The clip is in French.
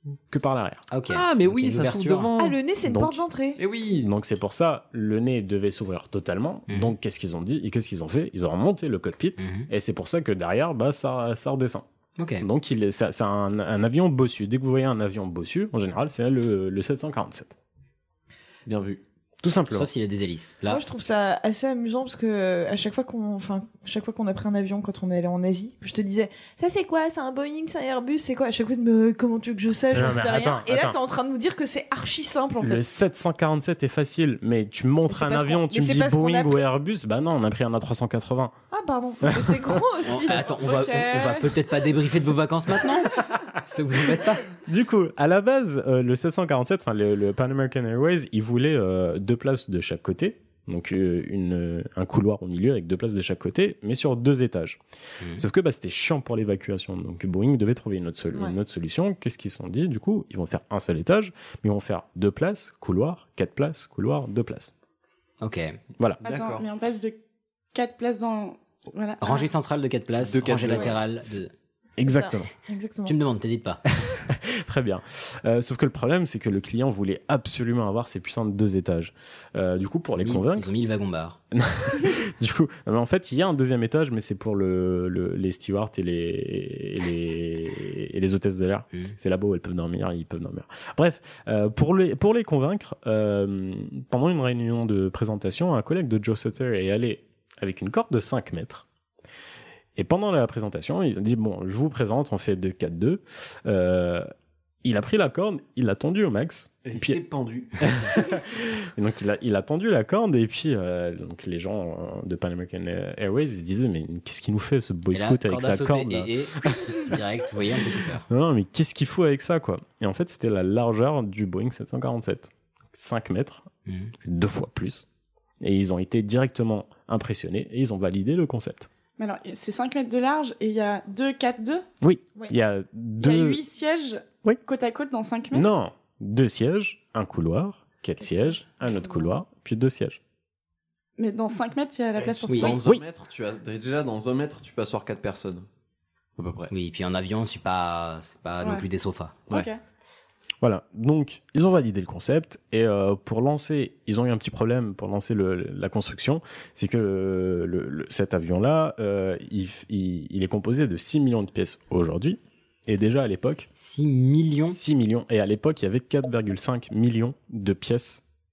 que par l'arrière. Ah, ok. Ah, mais oui, ça s'ouvre devant. Ah, le nez, c'est une Donc- porte d'entrée. Et oui. Donc c'est pour ça, le nez devait s'ouvrir totalement. Donc qu'est-ce qu'ils ont dit et qu'est-ce qu'ils ont fait Ils ont remonté le cockpit et c'est pour ça que derrière, bah ça, ça redescend. Ok. Donc il est, ça- c'est un, un avion bossu. Dès que vous voyez un avion bossu, en général, c'est le, le 747. Bien vu. Tout simplement. Sauf s'il y a des hélices. Là, Moi, je trouve ça assez amusant parce que euh, à chaque fois qu'on, enfin, chaque fois qu'on a pris un avion quand on est allé en Asie, je te disais, ça c'est quoi C'est un Boeing, c'est un Airbus, c'est quoi À chaque fois, mais euh, comment tu veux que je sache Non, J'en mais sais rien. attends, Et là, attends. t'es en train de nous dire que c'est archi simple en Le fait. 747 est facile, mais tu montres Mais c'est un parce qu'on- avion, tu mais me c'est dis parce qu'on a Boeing ou pris- Airbus, bah non, on a pris un A380. Ah pardon, Mais c'est gros aussi. Attends, on va, Ok. on, on va peut-être pas débriefer de vos vacances maintenant. ça vous embête pas Du coup, à la base, euh, le 747, enfin le, le Pan American Airways, il voulait euh, deux places de chaque côté, donc euh, une, euh, un couloir au milieu avec deux places de chaque côté, mais sur deux étages. Sauf que bah, c'était chiant pour l'évacuation, donc Boeing devait trouver une autre, sol- Ouais. une autre solution. Qu'est-ce qu'ils se sont dit Du coup, ils vont faire un seul étage, mais ils vont faire deux places, couloir, quatre places, couloir, deux places. Ok. Voilà. Attends, mais on passe de 4 places dans. Voilà. Rangée centrale de 4 places, De quatre, rangée ouais. latérale. de- Exactement. Exactement. Tu me demandes, t'hésites pas. Très bien. Euh, sauf que le problème, c'est que le client voulait absolument avoir ces puissants deux étages. Euh, du coup, pour les Ils- convaincre. Ils ont mis le wagon bar. du coup, non, mais en fait, il y a un deuxième étage, mais c'est pour le, le- les stewards et les, et les, et les hôtesses de l'air. C'est là-bas où elles peuvent dormir, ils peuvent dormir. Bref, euh, pour, les, pour les convaincre, euh, pendant une réunion de présentation, un collègue de Joe Sutter est allé avec une corde de 5 mètres. Et pendant la présentation, il a dit, bon, je vous présente, on fait 2-4-2. Euh, il a pris la corde, il l'a tendue au max. Et puis- c'est pendu. et donc il a, il a tendu la corde et puis euh, donc les gens euh, de Pan American Airways ils se disaient mais qu'est-ce qu'il nous fait ce boy Et là, scout avec corde à sa sauter corde là Et, et- direct, vous voyez, on peut tout faire. Non, non mais qu'est-ce qu'il faut avec ça quoi Et en fait c'était la largeur du Boeing 747, 5 mètres, Mhm. c'est deux fois plus. Et ils ont été directement impressionnés et ils ont validé le concept. Ah, Mais alors, c'est 5 mètres de large et il y a 2, 4, 2. Oui, Oui. il y a Il y a deux, 8 sièges côte à côte dans 5 mètres. non, deux sièges, un couloir, quatre sièges, un autre couloir, puis deux sièges. Mais dans 5 mètres, il y a la place pour tout le monde. Dans un mètre, tu as déjà dans un mètre, tu peux asseoir 4 personnes. À peu près. Oui, puis en avion, c'est pas, c'est pas non Ouais. plus des sofas. Ok. Voilà, donc ils ont validé le concept et euh, pour lancer, ils ont eu un petit problème pour lancer le- la construction, c'est que euh, le- le- cet avion-là, euh, il, f- il- il est composé de 6 millions de pièces aujourd'hui et déjà à l'époque... 6 millions 6 millions et à l'époque il y avait 4,5 millions de pièces.